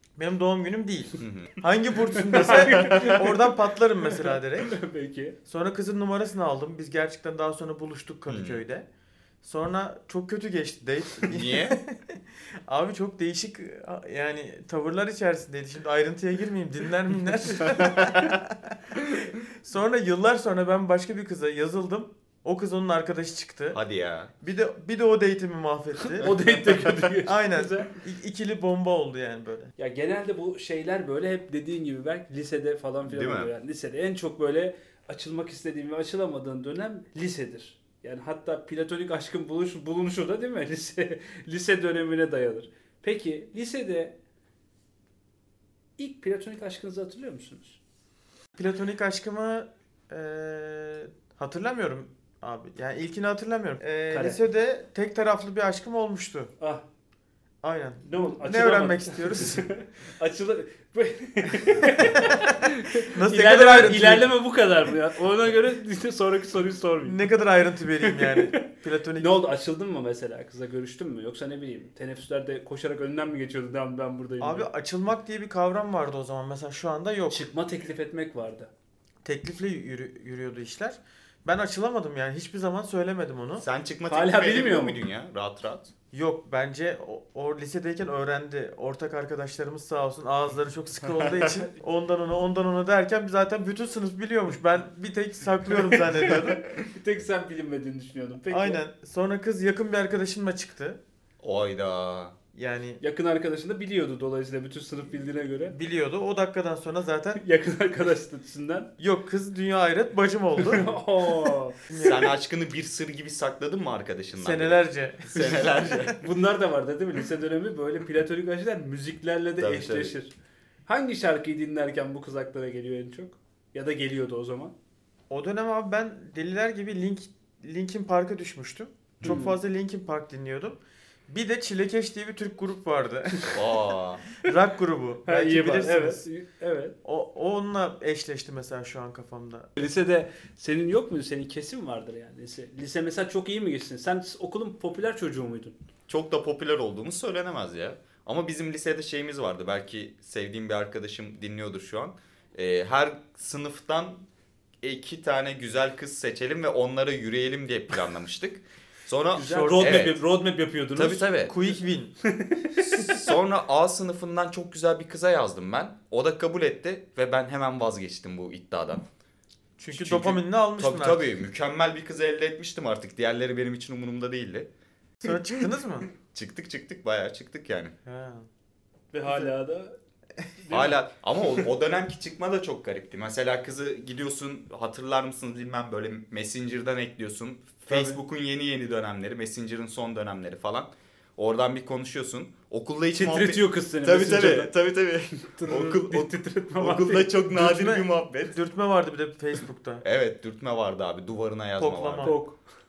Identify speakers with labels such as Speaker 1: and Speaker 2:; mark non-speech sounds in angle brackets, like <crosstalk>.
Speaker 1: Benim doğum günüm değil.
Speaker 2: <laughs>
Speaker 3: Hı hı.
Speaker 1: Hangi burçsun dese
Speaker 3: <laughs>
Speaker 1: oradan patlarım mesela direkt.
Speaker 2: Peki.
Speaker 1: Sonra kızın numarasını aldım. Biz gerçekten daha sonra buluştuk
Speaker 3: Hmm.
Speaker 1: Kadıköy'de. Sonra çok kötü geçti date.
Speaker 3: Niye?
Speaker 1: Abi çok değişik yani tavırlar içerisindeydi. Şimdi ayrıntıya girmeyeyim
Speaker 2: <laughs>
Speaker 1: dinler minler. sonra yıllar sonra ben başka bir kıza yazıldım. O kız onun arkadaşı çıktı.
Speaker 3: Hadi ya.
Speaker 1: Bir de bir de o date'imi mahvetti.
Speaker 2: <laughs> O date de kötü geçti.
Speaker 1: Aynen.
Speaker 2: Güzel.
Speaker 1: İ- ikili bomba oldu yani böyle.
Speaker 2: Ya genelde bu şeyler böyle hep dediğin gibi belki lisede falan filan
Speaker 3: Değil mi?
Speaker 2: oluyor. Yani lisede en çok böyle açılmak istediğin ve açılamadığın dönem lisedir. Yani hatta platonik aşkın buluş, bulunuşu da değil mi? <laughs> Lise, lise dönemine dayanır. Peki lisede ilk platonik aşkınızı hatırlıyor musunuz?
Speaker 1: Platonik aşkımı e, hatırlamıyorum abi. Yani ilkini hatırlamıyorum. E,
Speaker 2: Kare.
Speaker 1: lisede tek taraflı bir aşkım olmuştu.
Speaker 2: Ah
Speaker 1: Aynen.
Speaker 2: ne oldu?
Speaker 1: Ne
Speaker 2: Açılamadı.
Speaker 1: öğrenmek
Speaker 2: <laughs>
Speaker 1: istiyoruz?
Speaker 2: Açılı...
Speaker 1: Nasıl ne kadar
Speaker 2: ilerleme,
Speaker 1: ayrıntı?
Speaker 2: ilerleme bu kadar mı ya? Ona göre <laughs> işte sonraki soruyu sormayayım.
Speaker 1: Ne kadar ayrıntı vereyim yani. Platonik.
Speaker 2: Ne oldu açıldın mı mesela kıza görüştün mü yoksa ne bileyim teneffüslerde koşarak önünden mi geçiyordun ben, ben buradayım
Speaker 1: Abi
Speaker 2: diye.
Speaker 1: açılmak diye bir kavram vardı o zaman. Mesela şu anda yok.
Speaker 2: çıkma teklif etmek vardı.
Speaker 1: Teklifle yürü- yürüyordu işler. Ben açılamadım yani. Hiçbir zaman söylemedim onu.
Speaker 3: Sen çıkma
Speaker 2: Hala
Speaker 3: teklifi
Speaker 2: bilmiyor
Speaker 3: edemiyor
Speaker 2: mu?
Speaker 3: muydun ya? Rahat rahat.
Speaker 1: Yok bence o, o lisedeyken öğrendi. Ortak arkadaşlarımız sağ olsun ağızları çok sıkı olduğu için ondan ona ondan ona derken zaten bütün sınıf biliyormuş. Ben bir tek saklıyorum zannediyordum.
Speaker 2: Bir tek sen bilinmediğini düşünüyordun. Peki.
Speaker 1: Aynen. Sonra kız yakın bir arkadaşımla çıktı.
Speaker 3: Oyda.
Speaker 1: Yani
Speaker 2: Yakın arkadaşın da biliyordu dolayısıyla bütün sınıf bildiğine göre. <laughs>
Speaker 1: biliyordu. O dakikadan sonra zaten
Speaker 2: Yakın arkadaş <laughs> statüsünden.
Speaker 1: yok kız dünya hayret bacım oldu.
Speaker 2: <laughs> Oo,
Speaker 3: Sen aşkını bir sır gibi sakladın mı arkadaşından?
Speaker 1: Senelerce.
Speaker 3: Senelerce.
Speaker 2: <laughs> Bunlar da vardı değil mi? Lise dönemi böyle platonik aşklar müziklerle de
Speaker 3: Tabii,
Speaker 2: eşleşir. Hangi şarkıyı dinlerken bu kız aklına geliyor en çok? Ya da geliyordu o zaman.
Speaker 1: O dönem abi ben deliler gibi Link, Linkin Park'a düşmüştüm. Çok
Speaker 2: Hmm.
Speaker 1: fazla Linkin Park dinliyordum. Bir de Çilekeş diye bir Türk grup vardı. <laughs>
Speaker 3: Aa.
Speaker 1: Rock grubu. Belki
Speaker 2: iyi bak,
Speaker 1: bilirsiniz.
Speaker 2: Evet. Evet.
Speaker 1: O, o onunla eşleşti mesela şu an kafamda.
Speaker 2: Lisede senin yok muydu? Senin kesin vardır yani. Lise, lise mesela çok iyi mi geçtin? Sen okulun popüler çocuğu muydun?
Speaker 3: Çok da popüler olduğumuz söylenemez ya. Ama bizim lisede şeyimiz vardı. Belki sevdiğim bir arkadaşım dinliyordur şu an. Ee, her sınıftan iki tane güzel kız seçelim ve onlara yürüyelim diye planlamıştık. Sonra
Speaker 2: Güzel.
Speaker 1: Short-
Speaker 2: roadmap,
Speaker 3: Ah, Evet.
Speaker 2: roadmap yapıyordunuz.
Speaker 3: Tabii tabii.
Speaker 1: Quick win.
Speaker 3: Sonra A sınıfından çok güzel bir kıza yazdım ben. O da kabul etti ve ben hemen vazgeçtim bu iddiadan.
Speaker 1: Çünkü,
Speaker 3: Çünkü-
Speaker 1: dopaminini almışsın
Speaker 3: Tabii
Speaker 1: artık.
Speaker 3: tabii mükemmel bir kızı elde etmiştim artık. Diğerleri benim için umurumda değildi.
Speaker 1: Sonra çıktınız mı?
Speaker 3: Çıktık çıktık bayağı çıktık yani.
Speaker 1: Ha.
Speaker 2: Ve hala da
Speaker 3: Hala ama o, o dönemki çıkma da çok garipti. Mesela kızı gidiyorsun hatırlar mısınız bilmem böyle Messenger'dan ekliyorsun.
Speaker 1: Tabii.
Speaker 3: Facebook'un yeni yeni dönemleri, Messenger'ın son dönemleri falan. Oradan bir konuşuyorsun. Okulda hiç
Speaker 2: titretiyor kız seni.
Speaker 3: Tabii tabii,
Speaker 2: Messenger'dan.
Speaker 3: tabii
Speaker 1: <laughs>
Speaker 3: tabii. Okul,
Speaker 2: Bir
Speaker 3: ok-
Speaker 2: titretme var.
Speaker 3: okulda çok nadir
Speaker 1: Dürtme-
Speaker 3: bir muhabbet.
Speaker 1: Dürtme vardı bir de Facebook'ta.
Speaker 3: Evet dürtme vardı abi duvarına yazma
Speaker 1: Koklama.
Speaker 3: vardı.
Speaker 2: Tok.